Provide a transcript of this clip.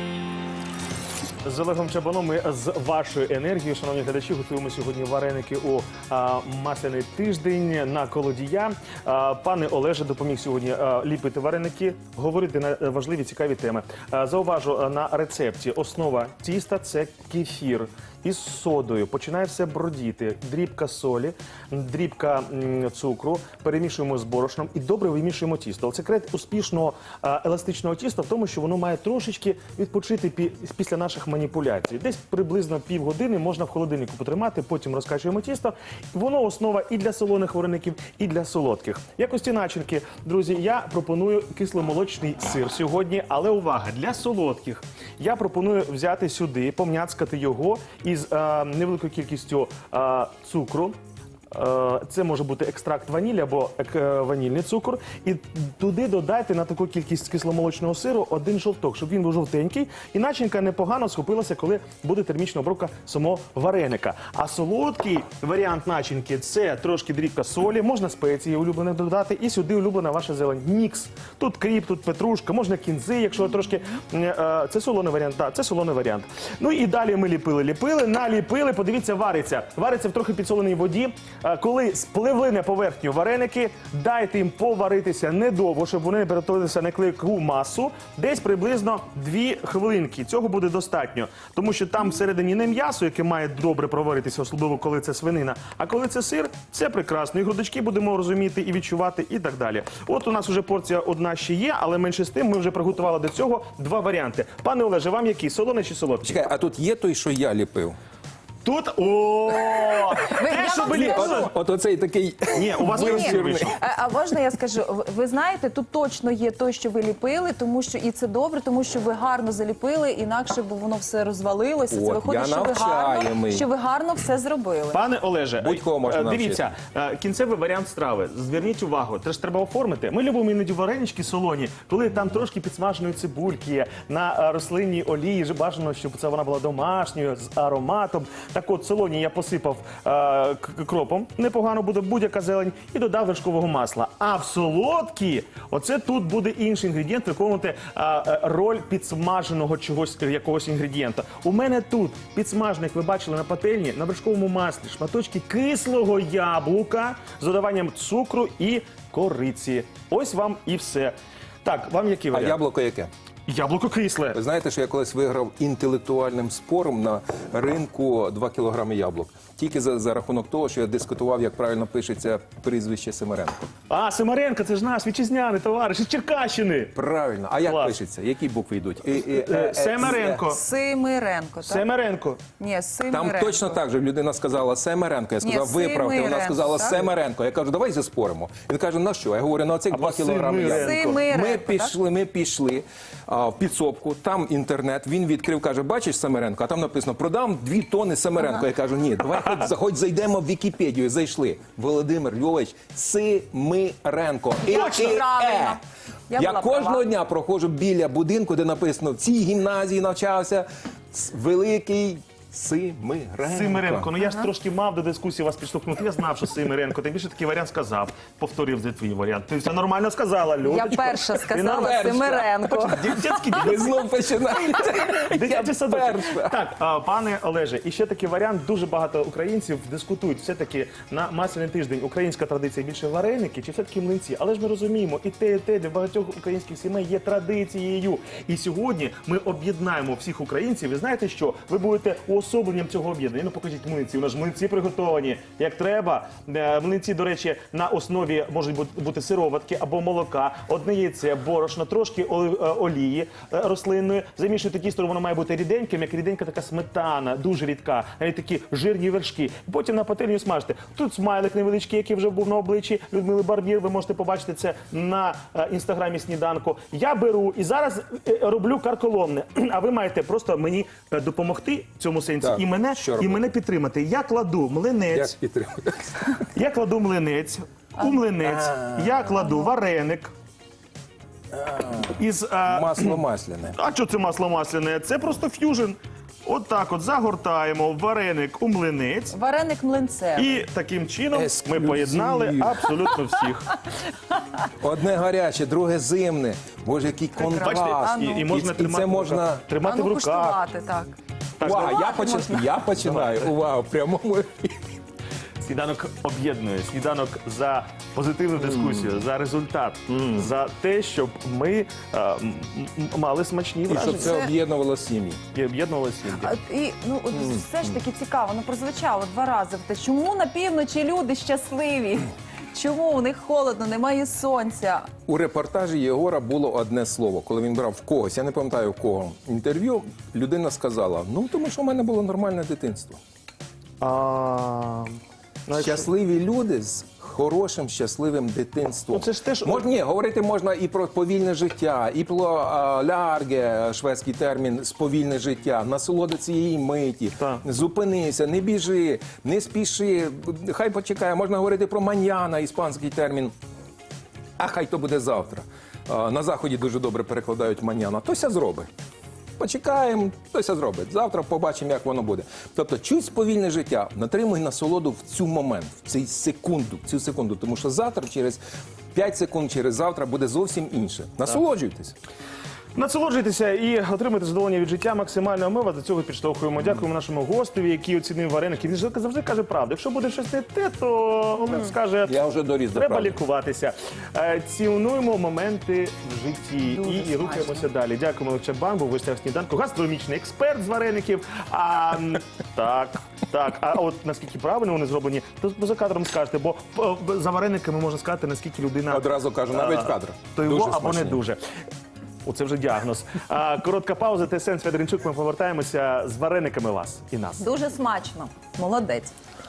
З Олегом Чабаном ми з вашою енергією, шановні глядачі, готуємо сьогодні вареники у а, масляний тиждень на колодія. А, пане Олеже допоміг сьогодні а, ліпити вареники, говорити на важливі цікаві теми. А, зауважу а, на рецепті. Основа тіста це кефір. Із содою починає все бродіти. Дрібка солі, дрібка цукру, перемішуємо з борошном і добре вимішуємо тісто. Але секрет успішного еластичного тіста в тому, що воно має трошечки відпочити пі- після наших маніпуляцій. Десь приблизно півгодини можна в холодильнику потримати, потім розкачуємо тісто. Воно основа і для солоних вареників, і для солодких. Якості начинки, друзі, я пропоную кисломолочний сир сьогодні, але увага для солодких. Я пропоную взяти сюди, помняцкати його із е, невеликою кількістю е, цукру. Е, Це може бути екстракт ванілі або е, ванільний цукор. І туди додайте на таку кількість кисломолочного сиру один жовток, щоб він був жовтенький. І начинка непогано схопилася, коли буде термічна обробка самого вареника. А солодкий варіант начинки це трошки дрібка солі, можна спеції улюблене додати, і сюди улюблена ваша зелень. Мікс. Тут кріп, тут петрушка, можна кінзи, якщо трошки. е, Це солоний варіант. Так, це солоний варіант. Ну і далі ми ліпили, ліпили, наліпили. Подивіться, вариться. Вариться в трохи підсоленій воді. Коли спливли на поверхню вареники, дайте їм поваритися недовго, щоб вони не перетворилися на клейку масу. Десь приблизно 2 хвилинки. Цього буде достатньо, тому що там всередині не м'ясо, яке має добре проваритися, особливо коли це свинина. А коли це сир, це прекрасно. І грудочки будемо розуміти і відчувати, і так далі. От у нас вже порція одна ще є, але менше з тим ми вже приготували до цього два варіанти. Пане Олеже, вам який? Солоний чи солодкий? Чекай, а тут є той, що я ліпив. Тут о Ви- те, що вам скажу. ліпили. От оцей такий. Ні, у вас Ні, ні. красивий вийшов. А, а можна я скажу? Ви- Ви знаєте, тут точно є той, що ви ліпили, тому що і це добре, тому що ви гарно заліпили, інакше б воно все розвалилося. Це От, виходить, я що ви гарно, навчаємий. що ви гарно все зробили. Пане Олеже, Будь-кого можна е, дивіться, е, кінцевий варіант страви. Зверніть увагу, це ж треба оформити. Ми любимо іноді варенички солоні, коли там трошки підсмаженої цибульки є на е, рослинній олії. ж Бажано, щоб це вона була домашньою з ароматом. Так от солоні я посипав е, кропом. Непогано буде будь-яка зелень і додав вершкового масла. А в солодкі, оце тут буде інший інгредієнт, виконувати е, е, роль підсмаженого чогось якогось інгредієнта. У мене тут підсмажений, як ви бачили на пательні, на вершковому маслі, шматочки кислого яблука з додаванням цукру і кориці. Ось вам і все. Так, вам який А яблуко яке? Яблуко кисле. Ви знаєте, що я колись виграв інтелектуальним спором на ринку 2 кілограми яблук. Тільки за, за рахунок того, що я дискутував, як правильно пишеться прізвище Семеренко. А, Семаренко, це ж наш вітчизняний товариш із Черкащини. Правильно. А як Клас. пишеться? Які букви йдуть? І, і, Е, е, е, Семеренко. Семиренко, так? Семеренко. Ні, Семиренко. Там точно так же людина сказала Семеренко. Я сказав, Ні, виправте. Вона Семиренко, сказала так? Семеренко. Я кажу, давай заспоримо. Він каже, на що? Я говорю, на оцих Або 2 кілограми Семиренко. яблук. Ми так? пішли, ми пішли а, в підсобку, там інтернет, він відкрив, каже, бачиш Семеренко, а там написано, продам дві тони Семеренко. Я кажу, ні, давай хоч, хоч зайдемо в Вікіпедію. Зайшли. Володимир Львович Семиренко. І- Точно, правильно. Я Я, кожного права. дня проходжу біля будинку, де написано, в цій гімназії навчався великий Семиренко. Симиренко. Ну я ж трошки мав до дискусії вас підштовхнути. Я знав, що Симиренко. Тим більше такий варіант сказав. Повторив за твій варіант. Ти все нормально сказала, Людочко. Я перша сказала. Семиренко. Дитячий Ви знов починаєте. Дитячий садок. перша. Так, а, пане Олеже, і ще такий варіант. Дуже багато українців дискутують. Все-таки на масляний тиждень українська традиція більше вареники чи все-таки млинці. Але ж ми розуміємо, і те, і те для багатьох українських сімей є традицією. І сьогодні ми об'єднаємо всіх українців. І знаєте що? Ви будете уособленням цього об'єднання. Ну покажіть млинці. У нас ж млинці приготовані як треба. Е, Млинці, до речі, на основі можуть бу- бути сироватки або молока, одне яйце, борошно, трошки е, олії е, рослинної. Замішуєте тісто, воно має бути ріденьким, як ріденька така сметана, дуже рідка, навіть такі жирні вершки. Потім на пательню смажте. Тут смайлик невеличкий, який вже був на обличчі Людмили Барбір. Ви можете побачити це на е, інстаграмі сніданку. Я беру і зараз роблю карколомне. А ви маєте просто мені допомогти в цьому сенсі Так, і мене і робити? мене підтримати. Я кладу млинець. Як? Я кладу млинець, у млинець я кладу вареник. Із, а, Масло масляне. а що це масло масляне? Це просто ф'южн. От так от загортаємо вареник у млинець. Вареник млинцем. І таким чином ми поєднали абсолютно всіх. Одне гаряче, друге зимне. Боже, який контраст. Бачите, і, і можна І- і тримати, це в можна- руках. А тримати ну в руках. куштувати, так. Так, Увага, я, Давайте я починаю. Увага, в прямому ефірі. Сніданок об'єднує. Сніданок за позитивну дискусію, за результат, за те, щоб ми е, м- м- мали смачні І щоб це об'єднувало сім'ї. і об'єднували сім'ї. А, І ну от все ж таки цікаво, ну прозвучало два рази. Те, чому на півночі люди щасливі? Чому у них холодно, немає сонця? У репортажі Єгора було одне слово, коли він брав в когось, я не пам'ятаю в кого інтерв'ю. Людина сказала: ну тому що в мене було нормальне дитинство. А, Щасливі люди з хорошим щасливим дитинством. Ну, це ж теж- Мож, ні, говорити можна і про повільне життя, і про а, лярге, шведський термін сповільне життя, насолоди цієї миті. Так. Зупинися, не біжи, не спіши. Хай почекає. Можна говорити про маньяна, іспанський термін. А хай то буде завтра. А, На заході дуже добре перекладають маньяна. Тося зробить. Почекаємо, хтось зробить. Завтра побачимо, як воно буде. Тобто, чуть сповільне життя, натримуй насолоду в цю момент, в цю секунду, в цю секунду. Тому що завтра, через 5 секунд, через завтра буде зовсім інше. Насолоджуйтесь. Насолоджуйтеся і отримайте задоволення від життя максимально. Ми вас до цього підштовхуємо. Дякуємо нашому гостеві, який оцінив вареники. Він завжди каже правду. Якщо буде щось не те, то Олег скаже. Я вже доріс до Треба правди. лікуватися. Е, Цінуємо моменти в житті Дуже і, і смачно. рухаємося далі. Дякуємо Олег Чабан, був гостях сніданку. Гастрономічний експерт з вареників. А м, так, так. А от наскільки правильно вони зроблені, то поза кадром скажете, бо е, за варениками можна сказати, наскільки людина Одразу кажу, навіть кадр. То його Дуже або не дуже. Оце вже діагноз. А, коротка пауза. ТСН Федоренчук. Ми повертаємося з варениками вас і нас. Дуже смачно. Молодець.